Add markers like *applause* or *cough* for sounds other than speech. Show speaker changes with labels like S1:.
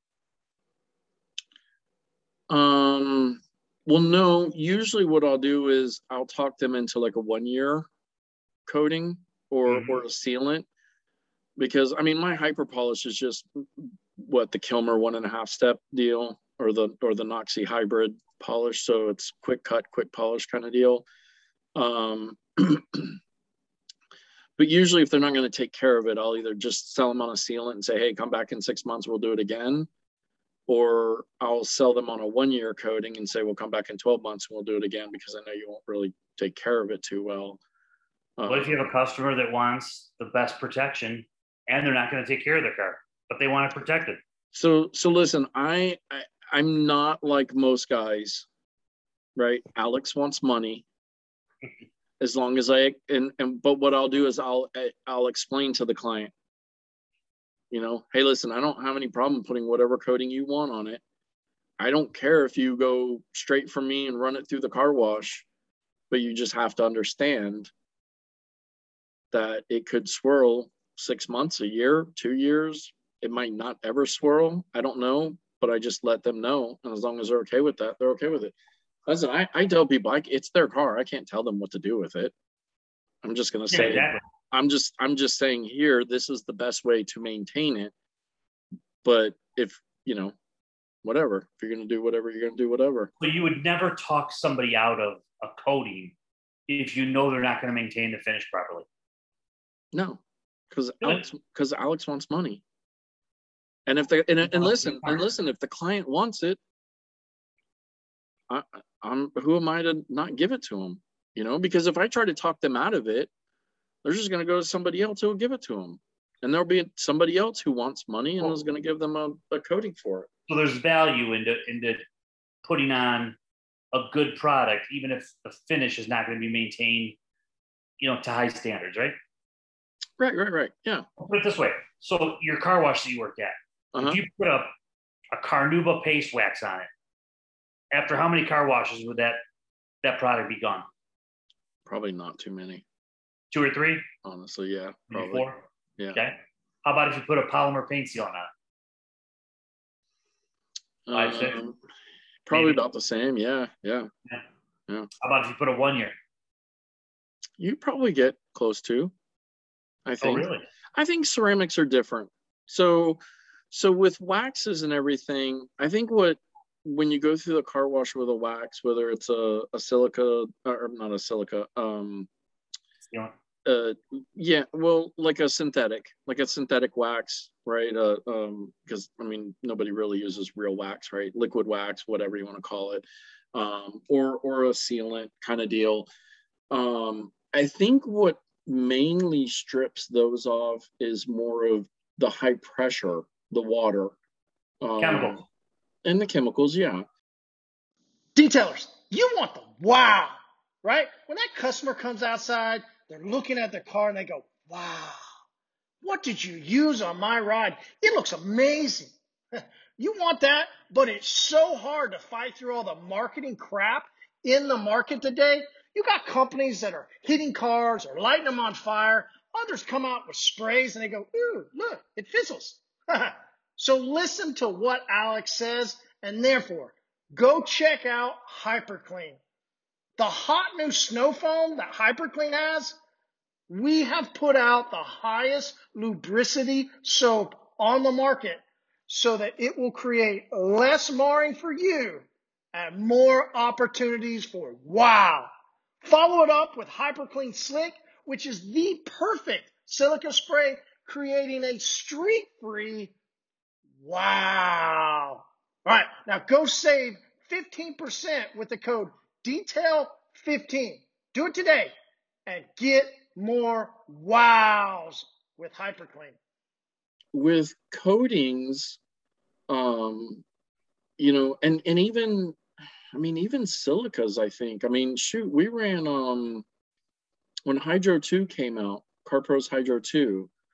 S1: Um, well, no, usually what I'll do is I'll talk them into like a one year coating or
S2: Mhm.
S1: or a sealant because I mean my hyper polish is just what the Kilmer one and a half step deal or the or the Noxie hybrid polish. So it's quick cut, quick polish kind of deal. Um *clears throat* but usually if they're not going to take care of it, I'll either just sell them on a sealant and say, hey, come back in six months, we'll do it again or I'll sell them on a one year coating and say, we'll come back in 12 months and we'll do it again because I know you won't really take care of it too well.
S2: What if you have
S1: Um,
S2: a customer that wants the best protection and they're not going to take care of their car, but they want to protect it protected?
S1: so, so listen, I, I, I'm not like most guys, right? Alex wants money as long as I, and, and, but what I'll do is I'll, I'll explain to the client, you know, hey, listen, I don't have any problem putting whatever coating you want on it. I don't care if you go straight from me and run it through the car wash, but you just have to understand that it could swirl six months, a year, two years. It might not ever swirl. I don't know, but I just let them know. And as long as they're okay with that, they're okay with it. Listen, I, I tell people I, it's their car. I can't tell them what to do with it. I'm just gonna
S2: Yeah,
S1: say
S2: exactly.
S1: I'm just I'm just saying here this is the best way to maintain it. But if you know, whatever, if you're gonna do whatever, you're gonna do whatever.
S2: So you would never talk somebody out of a coating if you know they're not going to maintain the finish properly.
S1: No, because
S2: Really?
S1: Alex because Alex wants money. And if they and, and listen and listen, if the client wants it, I, I'm who am I to not give it to them? You know, because if I try to talk them out of it, they're just going to go to somebody else who will give it to them, and there'll be somebody else who wants money and
S2: Well-
S1: is going to give them a, a coating for it.
S2: So there's value into into putting on a good product, even if the finish is not going to be maintained, you know, to high standards, right?
S1: Right, right, right. Yeah.
S2: I'll put it this way. So your car wash that you work at,
S1: Uh-huh.
S2: if you put a, a Carnauba paste wax on it, after how many car washes would that that product be gone?
S1: Probably not too many,
S2: Two or three?
S1: honestly. Yeah,
S2: Maybe four?
S1: Yeah.
S2: Okay. How about if you put a polymer paint sealant on it? Five, six?
S1: Um, probably
S2: Maybe.
S1: about the same. Yeah, yeah. yeah.
S2: How about if you put a one year?
S1: You probably get close to. I think.
S2: Oh, really?
S1: I think ceramics are different. So, so with waxes and everything, I think what when you go through the car wash with a wax, whether it's a, a silica or not a silica, um,
S2: know,
S1: uh, yeah, well, like a synthetic, like a synthetic wax, right? Uh, um, because I mean, nobody really uses real wax, right? Liquid wax, whatever you want to call it, um, or or a sealant kind of deal. Um, I think what mainly strips those off is more of the high pressure, the water, um,
S2: Chemicals.
S1: And the chemicals. Yeah,
S3: Detailers, you want the wow, right? When that customer comes outside, they're looking at their car and they go, wow, what did you use on my ride? It looks amazing. *laughs* You want that, but it's so hard to fight through all the marketing crap in the market today. You got companies that are hitting cars or lighting them on fire. Others come out with sprays and they go, ooh, look, it fizzles. *laughs* so listen to what Alex says and therefore go check out HyperClean. The hot new snow foam that HyperClean has, we have put out the highest lubricity soap on the market so that it will create less marring for you and more opportunities for wow. Follow it up with HyperClean Slick, which is the perfect silica spray, creating a streak-free wow. All right, now go save 15% with the code DETAIL15. Do it today and get more wows with HyperClean.
S1: with coatings, um, you know, and and even, I mean, even silicas. I think. I mean, shoot, we ran um when Hydro Two came out, CarPro's Hydro Two.